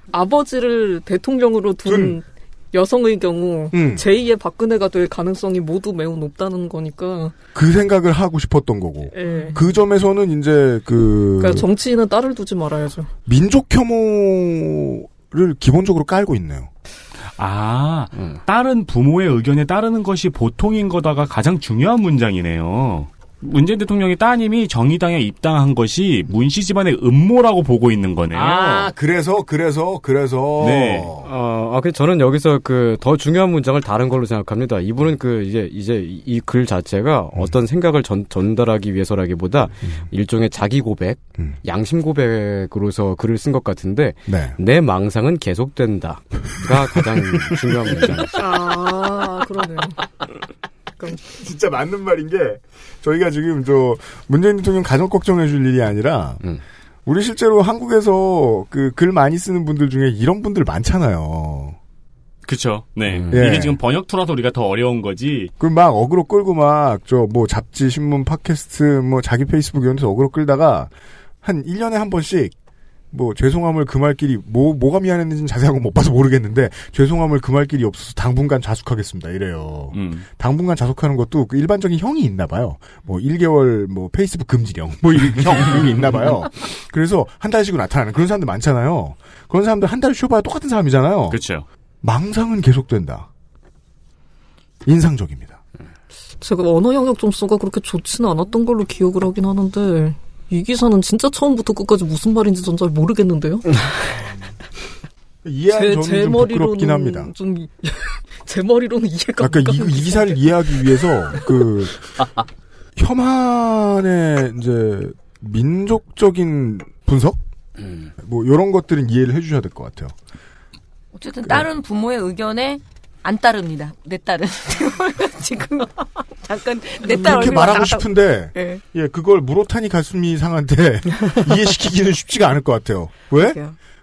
아버지를 대통령으로 둔 여성의 경우 음. 제2의 박근혜가 될 가능성이 모두 매우 높다는 거니까 그 생각을 하고 싶었던 거고. 예. 그 점에서는 이제 그 그러니까 정치인은 딸을 두지 말아야죠. 민족 혐오를 기본적으로 깔고 있네요. 아, 다른 부모의 의견에 따르는 것이 보통인 거다가 가장 중요한 문장이네요. 문재인 대통령의 따님이 정의당에 입당한 것이 문씨 집안의 음모라고 보고 있는 거네요. 아, 그래서, 그래서, 그래서. 네. 어, 아, 그 저는 여기서 그 더 중요한 문장을 다른 걸로 생각합니다. 이분은 그 이제 이제 이 글 자체가 어떤 생각을 전, 전달하기 위해서라기보다 일종의 자기 고백, 양심 고백으로서 글을 쓴 것 같은데 네. 내 망상은 계속된다가 가장 중요한 문장. 아, 그러네. 진짜 맞는 말인 게, 저희가 지금 저, 문재인 대통령 가정 걱정해줄 일이 아니라, 우리 실제로 한국에서 그 글 많이 쓰는 분들 중에 이런 분들 많잖아요. 그쵸. 네. 예. 이게 지금 번역투라서 우리가 더 어려운 거지. 그 막 어그로 끌고 막 저 뭐 잡지, 신문, 팟캐스트, 뭐 자기 페이스북 이런 데서 어그로 끌다가 한 1년에 한 번씩 뭐 죄송함을 금할 길이 뭐 뭐가 미안했는지는 자세한 건 못 봐서 모르겠는데 죄송함을 금할 길이 없어서 당분간 자숙하겠습니다. 이래요. 음. 당분간 자숙하는 것도 그 일반적인 형이 있나 봐요. 뭐 1개월 뭐 페이스북 금지령 뭐 이런 형이 있나 봐요. 그래서 한 달 쉬고 나타나는 그런 사람들 많잖아요. 그런 사람들 한 달 쉬어봐야 똑같은 사람이잖아요. 그렇죠. 망상은 계속된다. 인상적입니다. 제가 언어 영역 점수가 그렇게 좋지는 않았던 걸로 기억을 하긴 하는데 이 기사는 진짜 처음부터 끝까지 무슨 말인지 전 잘 모르겠는데요. 이해한 제- 점이 제 좀 부끄럽긴 머리로는 합니다. 좀 이- 제 머리로는 이해가 아까 안 이, 가는 이 기사를 이해하기 위해서 그 혐한의 이제 민족적인 분석 음. 뭐 이런 것들은 이해를 해주셔야 될 것 같아요. 어쨌든 다른 부모의 의견에 안 따릅니다. 내 딸은 지금 잠깐 내 딸 이렇게 얼굴 말하고 왔다 갔다- 싶은데 예. 예 그걸 무로타니 가슴이 상한데 이해시키기는 쉽지가 않을 것 같아요. 왜? 예.